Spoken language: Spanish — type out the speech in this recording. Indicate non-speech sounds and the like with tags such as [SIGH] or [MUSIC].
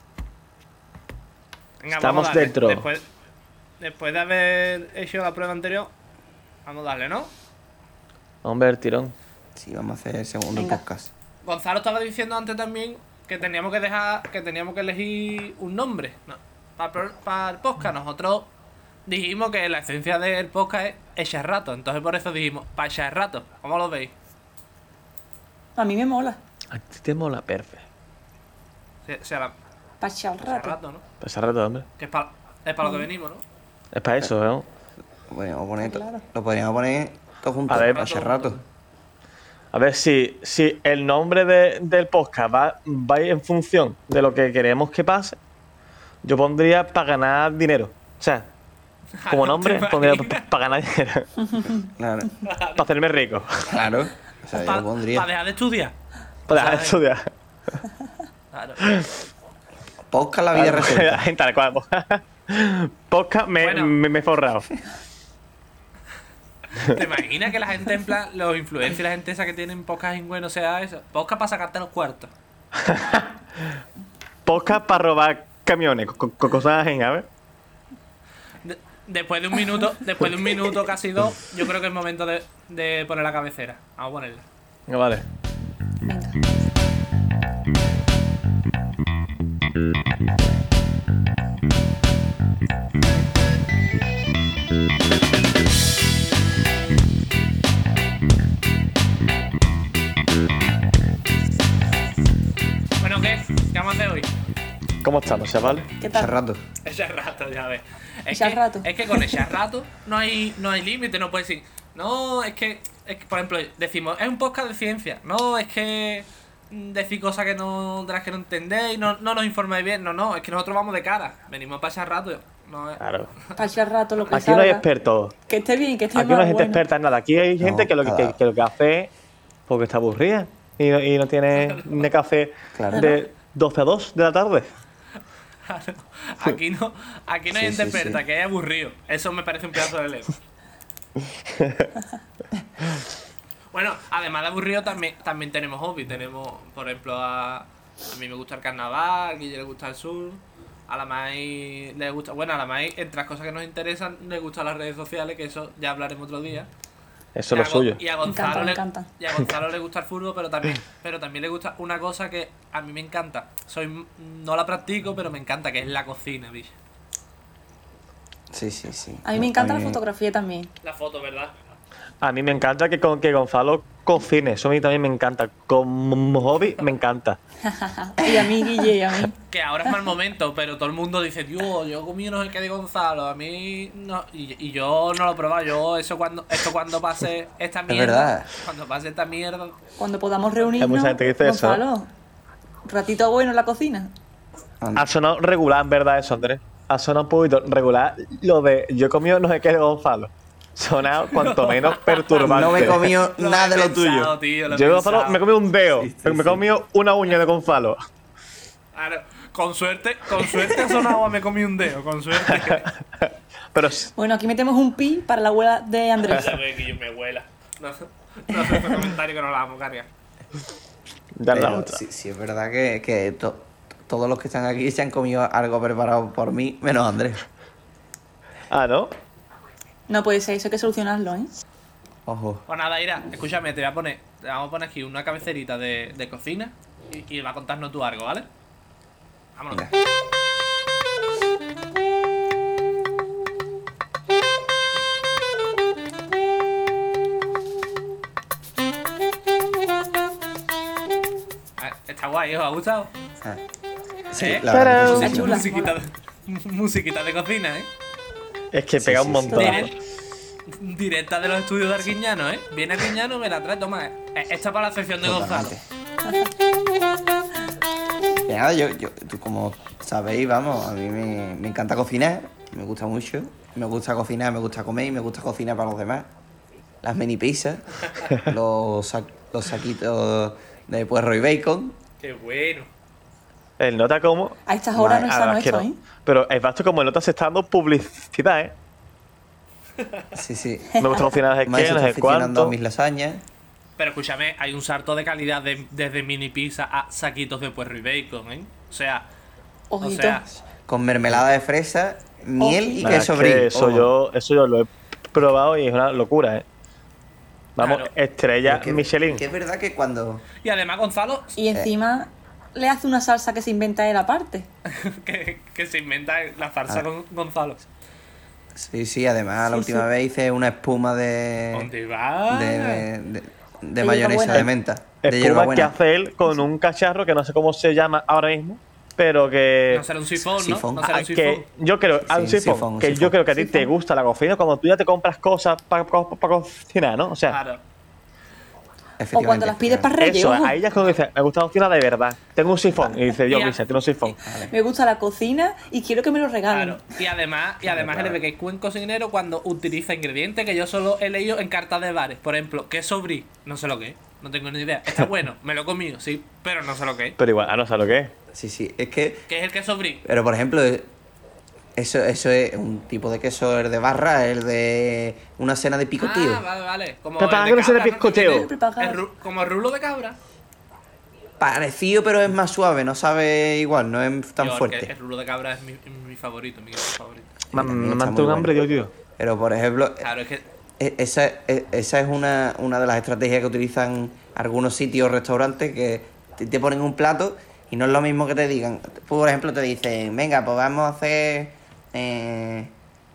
Venga, Estamos vamos a darle. dentro. Después, después de haber hecho la prueba anterior, vamos a darle, ¿no? Vamos a ver el tirón. Sí, vamos a hacer el segundo Venga. podcast. Gonzalo estaba diciendo antes también que teníamos que dejar, que teníamos que elegir un nombre ¿no? para, pro- para el podcast. Nosotros dijimos que la esencia del podcast es echar rato, entonces por eso dijimos para echar rato. ¿Cómo lo veis? A mí me mola. A ti te mola perfe. Se, se hará- Para echar el se hará rato. rato, ¿no? Pasa rato, hombre. Que es para, es para lo que venimos, ¿no? Es para eso, ¿eh? Podríamos poner to- Claro. Lo podríamos poner todo junto. A ver. hace rato. A ver si, si el nombre de- del podcast va, va en función de lo que queremos que pase. Yo pondría para ganar dinero. O sea, como nombre, pondría para ganar dinero. [LAUGHS] Claro. para hacerme rico. Claro. O sea, yo Para lo pondría. dejar de estudiar. Para dejar de estudiar. Claro. Podcast la [LAUGHS] vida resuelta. Tal cual. Podcast me, Bueno. me, me he forrado. ¿Te imaginas que la gente en plan, los influencers, la gente esa que tienen podcast en bueno sea eso? Podcast para sacarte los cuartos. Podcast para robar camiones. co- co- cosas ajenas, a ver. De- después de un minuto, después de un minuto, casi dos, yo creo que es momento de, de poner la cabecera. Vamos a ponerla. Venga, Vale. Venga. Bueno, ¿qué? ¿Qué vamos a hacer hoy? ¿Cómo estamos, chavales? ¿Qué Hace tal? rato. Echar rato, ya ves. Es Echar que, rato. Es que con echar rato no hay, no hay límite, no puedes decir. No, es que, es que, por ejemplo, decimos, es un podcast de ciencia. No, es que mm, decir cosas que no, de las que no entendéis, no, no nos informáis bien. No, no, es que nosotros vamos de cara. Venimos para echar rato. No, es- Claro. Para echar rato lo que Aquí no hay salga. expertos. Que esté bien, que esté Aquí no hay más gente bueno. experta en nada. Aquí hay gente No, que, lo que, nada. que lo que hace es porque está aburrida y no, y no [LAUGHS] tiene ni café Claro. de 12 a 2 de la tarde. [LAUGHS] Aquí no, aquí no hay Sí, sí, gente experta, sí. que es aburrido. Eso me parece un pedazo [LAUGHS] de leo. bueno, además de aburrido también, también tenemos hobby. Tenemos, por ejemplo, a, a mí me gusta el carnaval, a Guille le gusta el sur, a la Mai le gusta... Bueno, a la Mai, entre las cosas que nos interesan, le gustan las redes sociales, que eso ya hablaremos otro día. Eso Y es lo a Gon- suyo. Y a, Me encanta, Gonzalo me le, encanta. y a Gonzalo le gusta el fútbol, pero también, pero también le gusta una cosa que a mí me encanta. Soy, no la practico, pero me encanta, que es la cocina, bicho. Sí, sí, sí. A mí me encanta la mí- fotografía también. La foto, ¿verdad? A mí me encanta que, con, que Gonzalo cocine. Eso a mí también me encanta. Como hobby, me encanta. Ah, Y a mí, Guille, y a mí. Que ahora es mal momento, pero todo el mundo dice, Dios, yo comí no sé qué de Gonzalo, a mí no. Y, y yo no lo he probado, yo eso cuando, esto cuando pase esta mierda. verdad. Cuando pase esta mierda. Cuando podamos reunirnos. mucha gente que dice eso. ¿eh? Gonzalo, ratito bueno en la cocina. Anda. Ha sonado regular, en verdad, eso, Andrés. Ha sonado un poquito regular lo de yo he comido no sé qué de Gonzalo. Sonado cuanto [LAUGHS] menos perturbante. No me [LAUGHS] he comido Lo nada de he lo pensado, tuyo. tío, lo he Yo de Gonzalo pensado. me he comido un dedo. Sí, sí, pero me he sí. comido una uña de Gonzalo. Claro, con suerte, con suerte ha sonado a me comí un dedo, con [LAUGHS] suerte. Pero Bueno, aquí metemos un pi para la abuela de [LAUGHS] Andrés. Ya ve que yo me huela. No, no hace otro comentario que no la vamos, carga. dar la Pero otra. Eh, sí, sí, es verdad que, que to- todos los que están aquí se han comido algo preparado por mí, menos Andrés. Ah, ¿no? No puede ser, eso hay que solucionarlo, ¿eh? Ojo. Pues nada, Ira, escúchame, te voy a poner, te vamos a poner aquí una cabecerita de, de cocina y, y va a contarnos tú algo, ¿vale? Vámonos. Venga. Ah, Está guay, ¿os ha gustado? Ah. Sí, ¿Eh? la verdad que sí, Está sí. chulo. Chula. Musiquita de, [LAUGHS] musiquita de cocina, ¿eh? Es que Sí, pega sí, un sí. montón. Direct- directa de los estudios de Arquiñano, ¿eh? Viene Arquiñano, me la trae, toma. eh, Esta para la sección de Gonzalo. Totalmente. Y nada, yo, yo, tú como sabéis, vamos, a mí me, me encanta cocinar, me gusta mucho, me gusta cocinar, me gusta comer y me gusta cocinar para los demás. Las [LAUGHS] mini pizzas, los, sa- los saquitos de puerro y bacon. Qué bueno. El nota como. A estas horas Ah, Madre- no es la sano verdad que esto, no. ¿eh? Pero el vasto como el nota se está dando publicidad, ¿eh? Sí, sí. Me gusta cocinar las [LAUGHS] Me ha hecho esquinas, el aficionando a cuánto. mis lasañas. Pero escúchame, hay un salto de calidad de- desde mini pizza a saquitos de puerro y bacon, ¿eh? O sea, o Ojito. sea, Con mermelada de fresa, miel y Ojo. Oh. Nada, es queso que brie. Eso, Ojo. yo, eso yo lo he probado y es una locura, ¿eh? Vamos, Claro. estrella Que- Michelin. Que es verdad que cuando. y además Gonzalo, [LAUGHS] eh. Y encima le hace una salsa que se inventa él aparte. que, que se inventa la farsa Ah. con Gonzalo. Sí, sí, además la Sí, última sí. vez hice una espuma de. ¿Dónde va? De, Ah. de, de mayonesa hierbabuena. de menta. De Espuma que hierbabuena. hace él con un cacharro que no sé cómo se llama ahora mismo, pero que. No será un sifón, ¿no? Sifón. No Ah, será un sifón. que yo creo, ah, un Sí, sifón, sifón, un que yo sifón. creo que a ti te Sifón. gusta la cocina cuando tú ya te compras cosas para cocinar, ¿no? O sea, Claro. O cuando Efectivamente, las pides para efectivamente. Reyes. eso, ojo. ahí ya es cuando dices, me gusta la cocina de verdad. Tengo un sifón. Y dice, yo, Ya. Cristian, tiene un sifón. Me gusta la cocina y quiero que me lo regalen. Claro. Y además, y además claro. el BBQ es buen cocinero cuando utiliza ingredientes que yo solo he leído en cartas de bares. Por ejemplo, queso brie, no sé lo que es, no tengo ni idea. [LAUGHS] Está bueno, me lo he comido, sí, pero no sé lo que es. Pero igual, ah, no sé lo que es. Sí, sí, es que. ¿Qué es el queso brie? Pero por ejemplo, eh, eso, eso es un tipo de queso, el de barra, el de una cena de picoteo. Ah, vale, vale. Como Papá, el de grasa de cabra, ¿no? picoteo. Que tiene- Prepagar. el ru- Como el rulo de cabra. Parecido, pero es más suave, no sabe igual, no es tan Yo, el que- fuerte. El rulo de cabra es mi, mi favorito, mi queso favorito. Me también me está mantuvo muy un hambre, bueno. Dios, tío. Pero por ejemplo, Claro, es que. e- esa, e- esa es una, una de las estrategias que utilizan algunos sitios, restaurantes, que te, te ponen un plato y no es lo mismo que te digan. Por ejemplo, te dicen, venga, pues vamos a hacer eh,